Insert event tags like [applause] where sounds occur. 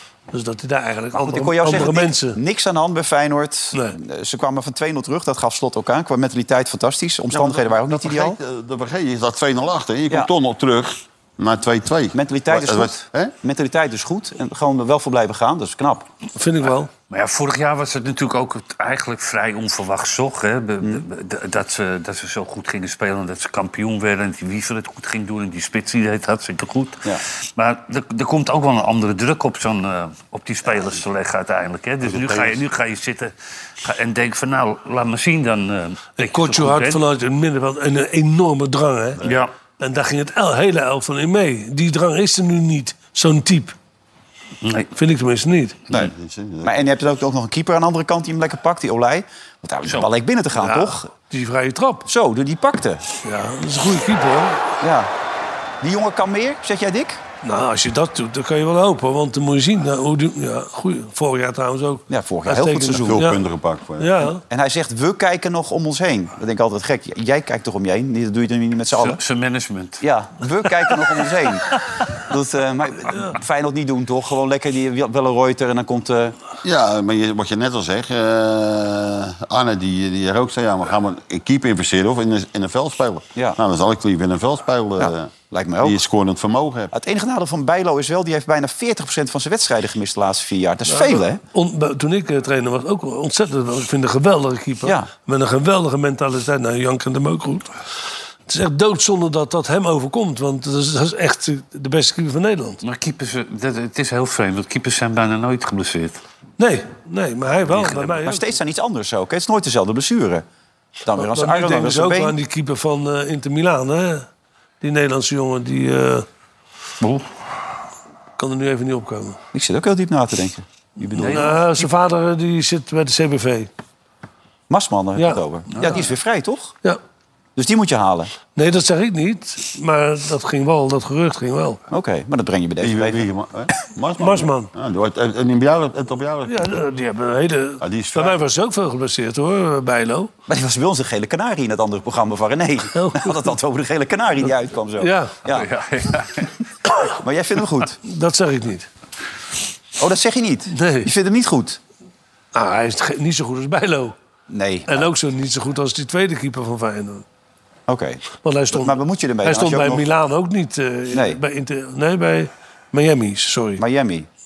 Dus dat hij daar eigenlijk Want andere, ik kon jou andere zeggen, mensen... niks, niks aan de hand bij Feyenoord. Nee. Eh, Ze kwamen van 2-0 terug, dat gaf Slot ook aan. Qua mentaliteit fantastisch. Omstandigheden waren ook Dat niet ideaal. vergeet, eh, dat vergeet je, is dat 2-0 achter. Je komt Ja. toch nog terug naar 2-2. Mentaliteit is Dat goed. werd- hè? Mentaliteit is goed. En gewoon er wel voor blijven gaan, dat is knap. Vind ik wel. Maar ja, vorig jaar was het natuurlijk ook het eigenlijk vrij onverwachts, toch? Hè? Be- be- de- dat, ze, dat ze zo goed gingen spelen en dat ze kampioen werden... en die Wiever het goed ging doen en die Spits die deed het hartstikke goed. Ja. Maar er, er komt ook wel een andere druk op, zo'n, eh, op die spelers te leggen uiteindelijk. Hè? Dus nu ga, je, nu ga je zitten ga- en denk van nou, laat maar zien dan... eh, dat je En Kortje zo goed had bent. vanuit het middenveld een eh, enorme drang, hè? Ja. En daar ging het el- hele elf van in mee. Die drang is er nu niet, zo'n type. Nee. Vind ik tenminste niet. Nee. Maar, en je hebt dan ook nog een keeper aan de andere kant die hem lekker pakt, die Olij. Want daar is wel lekker binnen te gaan, Nou, toch? Die vrije trap. Zo, die die pakte. Ja, dat is een goede keeper, hoor. Ja. Die jongen kan meer, zeg jij Dick? Nou, als je dat doet, dan kan je wel hopen. Want dan moet je zien nou, hoe die... Ja, goeie. Vorig jaar trouwens ook. Ja, vorig jaar heel goed Uitstekend. Veel seizoen. punten gepakt. eh. Voor. Ja. ja. En hij zegt, we kijken nog om ons heen. Dat denk ik altijd gek. J- Jij kijkt toch om je heen? Dat doe je dan niet met z'n allen? Z- Zijn management. Ja, we kijken nog om ons heen. Dat, eh maar Feyenoord niet doen, toch? Gewoon lekker die Wel- Wellenreuter en dan komt... eh, Ja, maar je, wat je net al zegt, eh, Arne die, die er ook zei, ja, maar gaan we in keeper investeren of in een, in een veldspeler? Ja. Nou, dan zal ik liever in een veldspeler. Ja, eh, lijkt mij ook. Die een scorend vermogen heeft. Het enige nadeel van Bijlo is wel... die heeft bijna 40% van zijn wedstrijden gemist de laatste vier jaar. Dat is veel, hè? On- bij- toen ik eh, trainer was, ook ontzettend. wel. Ik vind een geweldige keeper. Ja. Met een geweldige mentaliteit. Nou, Jan kent hem ook goed. Het is echt doodzonde dat dat hem overkomt. Want dat is, dat is echt eh, de beste keeper van Nederland. Maar keepers, eh, dat, het is heel vreemd, want keepers zijn bijna nooit geblesseerd. Nee, nee, maar hij wel. Bij mij Maar ook. steeds aan iets anders ook. hè? Het is nooit dezelfde blessure. Dan weer als Maar ik Arno, dan denk weer als dus een ook wel aan been. die keeper van eh, Inter Milaan. Hè? Die Nederlandse jongen, die eh, Boel. kan er nu even niet opkomen. Ik zit ook heel diep na te denken. Je bedoelt Nou, zijn vader eh, die zit bij de CBV. Masman, daar heb je Ja. het over. Ja, die is weer vrij, toch? Ja. Dus die moet je halen. Nee, dat zeg ik niet. Maar dat ging wel, dat gerucht ging wel. Oké, maar dat breng je bij deze Wie, wie, bij. wie, ma- hè? Marsman. Marsman. Ja, die wordt- en, en in bejaarden- en op bejaarden- Ja, eh, die hebben een hele... Ah, Ja, die is Bij mij was ook veel geblesseerd hoor, eh, Bijlo. Maar die was bij ons de gele kanarie in het andere programma van [laughs] René. [laughs] We hadden het altijd over de gele kanarie die uitkwam zo. Oh. Ja. Ja, ja. [laughs] Maar jij vindt hem goed. Dat zeg ik niet. Oh, dat zeg je niet? Nee. Je vindt hem niet goed? Nou, hij is ge- niet zo goed als Bijlo. Nee. En ook zo niet zo goed als die tweede keeper van Feyenoord. Oké. Want hij stond, Maar bemoet je ermee hij dan als stond je bij ook nog- Milaan ook niet. eh, Nee. Bij Inter- nee, bij Miami, sorry. Miami.